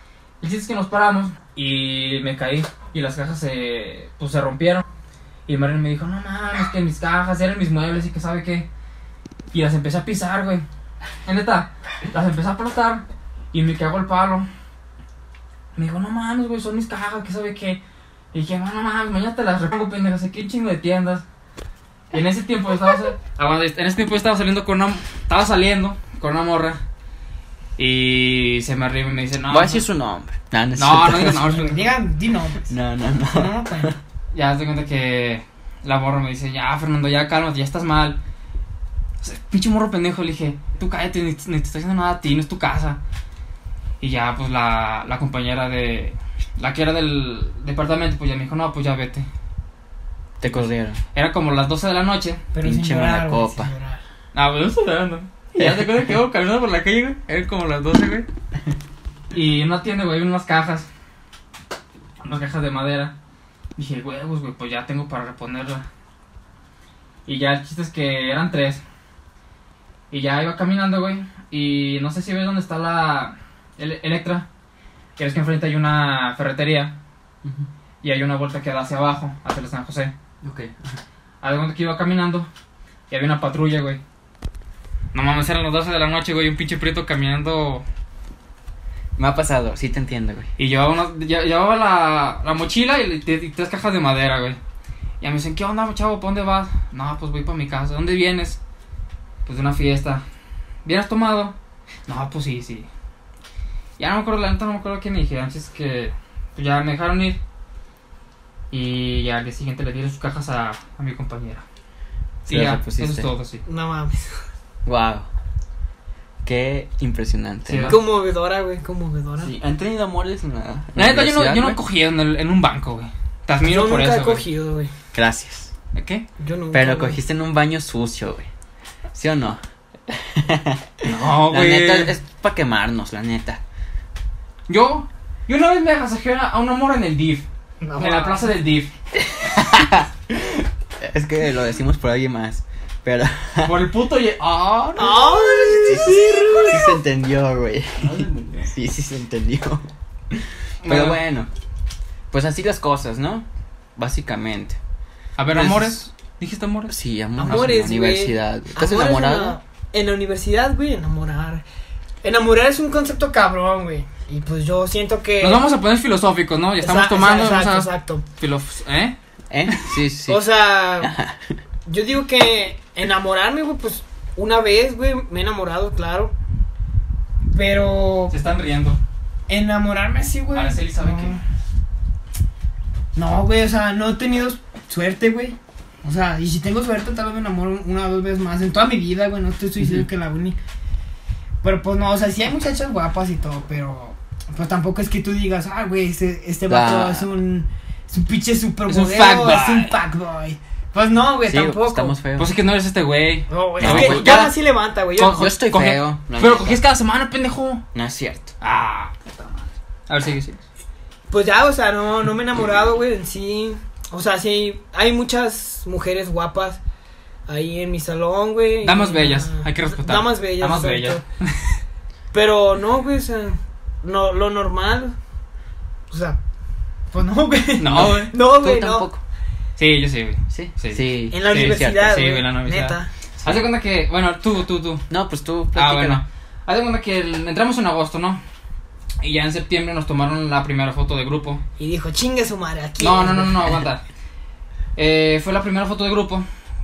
El chiste es que nos paramos y me caí y las cajas se, pues, se rompieron. Y Mariana me dijo, no mames, que mis cajas eran mis muebles y que sabe qué. Y las empecé a pisar, güey. En neta, las empecé a aplastar y me cago el palo. Me dijo, no mames, güey, son mis cajas, que sabe qué. Y dije, no, no mames, mañana te las repongo, pendejas, aquí hay un chingo de tiendas. Y en ese tiempo yo estaba, sal- aguanta, en ese tiempo yo estaba saliendo con una, estaba saliendo con una morra. Y se me arriba y me dice, Ah, no. Voy a decir su nombre. No, no, es No, no cierto. digas nombres. Digan, di nombres. no. No, no. No, güey. Ya te cuenta que la morra me dice, ya Fernando, ya cálmate, ya estás mal. O sea, pinche morro pendejo, le dije, tú cállate, ni, ni te está haciendo nada a ti, no es tu casa. Y ya pues la, la compañera de... La que era del departamento, pues ya me dijo, no, pues ya vete. Te corrieron. Era como las 12 de la noche. Pero sin Pinche llorar, mala güey, copa. sin llorar. Ah, pues no estoy llorando. Y ya te acuerdas que iba caminando por la calle, güey. Eran como las 12, güey. Y en una tienda, güey, había unas cajas. Unas cajas de madera. Dije, huevos, güey, pues ya tengo para reponerla. Y ya el chiste es que eran tres. Y ya iba caminando, güey. Y no sé si ves dónde está la el- Electra. Que es que enfrente hay una ferretería. Y hay una vuelta que da hacia abajo, hacia el San José. Ok. Algo que iba caminando y había una patrulla, güey. No mames, eran las 12 de la noche, güey, un pinche prieto caminando. Me ha pasado, sí te entiendo, güey. Y llevaba, una- lle- llevaba la, la mochila y, le- y tres cajas de madera, güey. Y me dicen, ¿qué onda, chavo? ¿Para dónde vas? No, pues voy para mi casa. ¿Dónde vienes? Pues de una fiesta. ¿Vienes tomado? No, pues sí, sí. Ya no me acuerdo, la neta no me acuerdo qué me dijeron. Así es que pues, ya me dejaron ir. Y ya al día siguiente le dieron sus cajas a, a mi compañera. Se y las ya, eso repusiste. es todo, sí. No mames. Wow. Qué impresionante. Sí, ¿no? Conmovedora, güey, conmovedora. Sí, ¿Han tenido amores en la, en La neta, yo no, universidad, yo no güey? cogí en, el- en un banco, güey. Te admiro Yo por nunca eso. he güey. cogido, güey. Gracias. ¿De ¿Qué? Yo nunca. Pero güey. cogiste en un baño sucio, güey. ¿Sí o no? No, la güey. neta, es para quemarnos, la neta. Yo, yo una vez me agasajé a a un amor en el DIF. No, en la mames. plaza del DIF. Es que lo decimos por alguien más. Pero Por el puto. ye- Ah, no. Ay, sí se entendió, güey. pues. Sí, sí se entendió. Pero Ah. Bueno. bueno, pues así las cosas, ¿no? Básicamente. A ver, Pues- amores. ¿Dijiste amores? Sí, amor. Amores, en la universidad. güey. güey. ¿Estás Amores en la- enamorado? En la universidad, güey, enamorar. Enamorar es un concepto cabrón, güey. Y pues yo siento que. Nos vamos a poner filosóficos, ¿no? Ya estamos Exa- tomando. Exacto, vamos a... exacto. filof- ¿Eh? ¿Eh? Sí, sí. sí. O sea, yo digo que enamorarme, güey, pues una vez, güey, me he enamorado, claro. Pero Se están riendo. enamorarme así, güey. Araceli sabe no. que- No, güey, o sea, no he tenido suerte, güey. O sea, y si tengo suerte, tal vez me enamoro una o dos veces más. En toda mi vida, güey, no te estoy diciendo Ujú. que la uni. Pero pues no, o sea, sí hay muchachas guapas y todo, pero pues tampoco es que tú digas, ah, güey, este, este vato Ah. es un. Es un pinche supermodelo. Es un fuckboy. Es un fuckboy. Pues no, güey, Sí, tampoco. estamos feos. Pues es que no eres este güey. No, güey, No, es que güey, ya ya- sí levanta, güey. Co- Yo- yo estoy coge- feo, la Pero neta. cogías cada semana, pendejo. No es cierto. Ah. A ver, sigue, sigue. Pues ya, o sea, no, no me he enamorado, güey, en sí. O sea, sí, hay muchas mujeres guapas ahí en mi salón, güey. Damas y- bellas, hay que respetar. Damas bellas. Damas sobre bellas. todo. Pero no, güey, o sea, no, lo normal. O sea, pues no, güey. No, güey. No, Tú güey, no. tampoco. Sí, yo sí, güey. ¿Sí? Sí. Sí. En la Sí, es cierto, universidad. sí, güey, güey, en la universidad. Neta. Haz de cuenta que, bueno, tú, tú, tú. No, pues tú Ah, platícalo. bueno. Haz de cuenta que el- entramos en agosto, ¿no? Y ya en septiembre nos tomaron la primera foto de grupo. Y dijo, chingue su madre aquí. No, no, no, no, no, aguanta. Eh, fue la primera foto de grupo